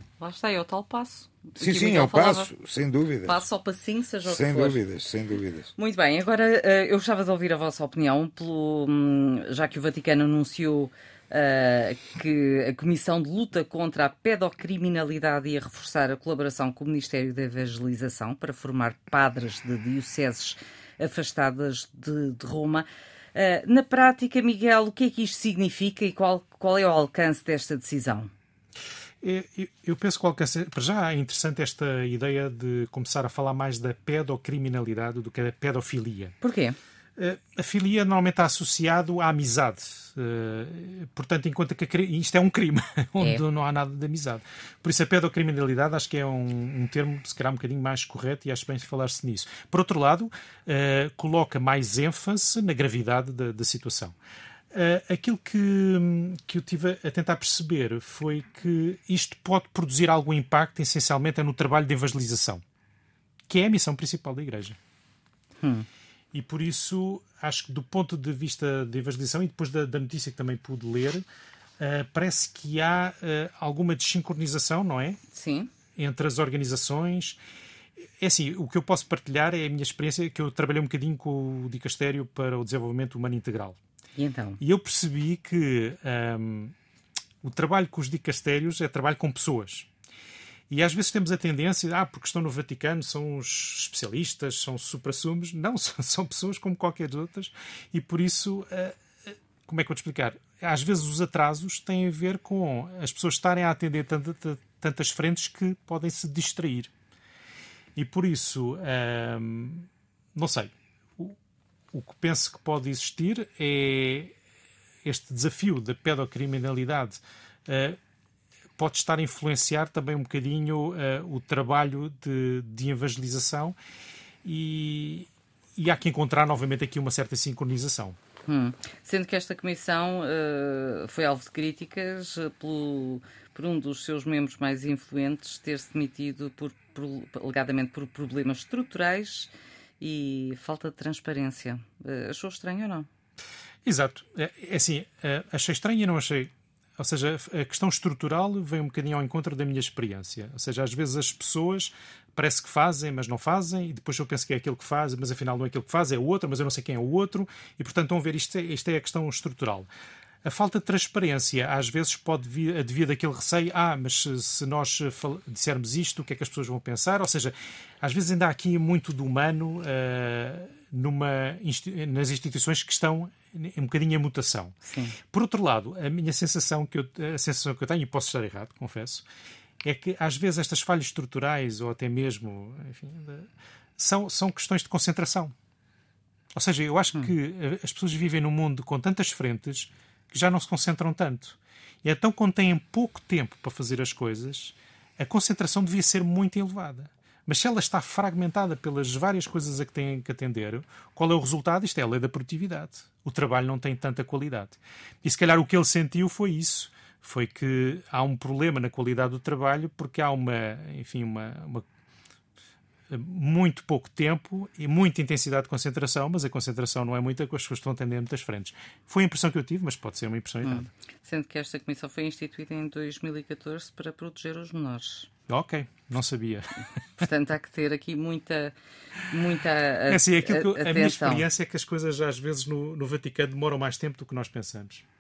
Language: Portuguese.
Lá está, é o tal passo. Sim, sim, é o passo, sem dúvida. Passo ao passinho, seja o sem que for. Sem dúvidas, sem dúvidas. Muito bem, agora eh, eu gostava de ouvir a vossa opinião, pelo, hum, já que o Vaticano anunciou Uh, que a Comissão de Luta contra a Pedocriminalidade ia reforçar a colaboração com o Ministério da Evangelização para formar padres de dioceses afastadas de, de Roma. Uh, na prática, Miguel, o que é que isto significa e qual, qual é o alcance desta decisão? É, eu penso que o alcance. Para já é interessante esta ideia de começar a falar mais da pedocriminalidade do que da pedofilia. Porquê? Eh, a filia normalmente está associado à amizade. Uh, portanto, enquanto que isto é um crime, onde é. não há nada de amizade. Por isso, a pedocriminalidade acho que é um, um termo, se calhar, um bocadinho mais correto e acho bem falar-se nisso. Por outro lado, uh, coloca mais ênfase na gravidade da, da situação. Uh, aquilo que, que eu tive a tentar perceber foi que isto pode produzir algum impacto, essencialmente, é no trabalho de evangelização, que é a missão principal da Igreja. Hum. E por isso, acho que do ponto de vista da evangelização e depois da, da notícia que também pude ler, uh, parece que há uh, alguma desincronização, não é? Sim. Entre as organizações. É assim, o que eu posso partilhar é a minha experiência, que eu trabalhei um bocadinho com o Dicastério para o Desenvolvimento Humano Integral. E então? E eu percebi que um, ehm, o trabalho com os dicastérios é trabalho com pessoas. E às vezes temos a tendência, ah, porque estão no Vaticano, são os especialistas, são supra-sumos. Não, são pessoas como qualquer outras. E por isso, eh, eh, como é que eu te explicar? Às vezes os atrasos têm a ver com as pessoas estarem a atender tantas frentes que podem se distrair. E por isso, ehm, não sei, o, o que penso que pode existir é este desafio da pedocriminalidade uh, pode estar a influenciar também um bocadinho uh, o trabalho de, de evangelização e, e, há que encontrar novamente aqui uma certa sincronização. Hum. Sendo que esta comissão uh, foi alvo de críticas uh, pelo, por um dos seus membros mais influentes ter-se demitido por, por, alegadamente por problemas estruturais e falta de transparência. Uh, achou estranho ou não? Exato. É, é assim, achei estranho e não achei ou seja, a questão estrutural vem um bocadinho ao encontro da minha experiência. Ou seja, às vezes as pessoas parece que fazem, mas não fazem, e depois eu penso que é aquilo que faz, mas afinal não é aquilo que faz, é o outro, mas eu não sei quem é o outro, e portanto a ver, isto é, isto é a questão estrutural. A falta de transparência às vezes pode vir, advir daquele receio, ah, mas se nós dissermos isto, o que é que as pessoas vão pensar? Ou seja, às vezes ainda há aqui muito do humano uh, numa, nas instituições que estão um bocadinho em mutação. Sim. Por outro lado, a minha sensação que eu, a sensação que eu tenho, e posso estar errado, confesso, é que às vezes estas falhas estruturais ou até mesmo enfim, são, são questões de concentração. Ou seja, eu acho hum. que as pessoas vivem num mundo com tantas frentes que já não se concentram tanto. E então, quando têm pouco tempo para fazer as coisas, a concentração devia ser muito elevada. Mas se ela está fragmentada pelas várias coisas a que têm que atender, qual é o resultado? Isto é a lei da produtividade. O trabalho não tem tanta qualidade. E se calhar o que ele sentiu foi isso. Foi que há um problema na qualidade do trabalho porque há uma, enfim, uma, uma muito pouco tempo e muita intensidade de concentração, mas a concentração não é muita, as pessoas estão atendendo muitas frentes. Foi a impressão que eu tive, mas pode ser uma impressão hum. errada. Sendo que esta comissão foi instituída em 2014 para proteger os menores. Ok, não sabia. Portanto, há que ter aqui muita, muita é assim, aquilo que eu, a minha experiência é que as coisas às vezes no, no Vaticano demoram mais tempo do que nós pensamos.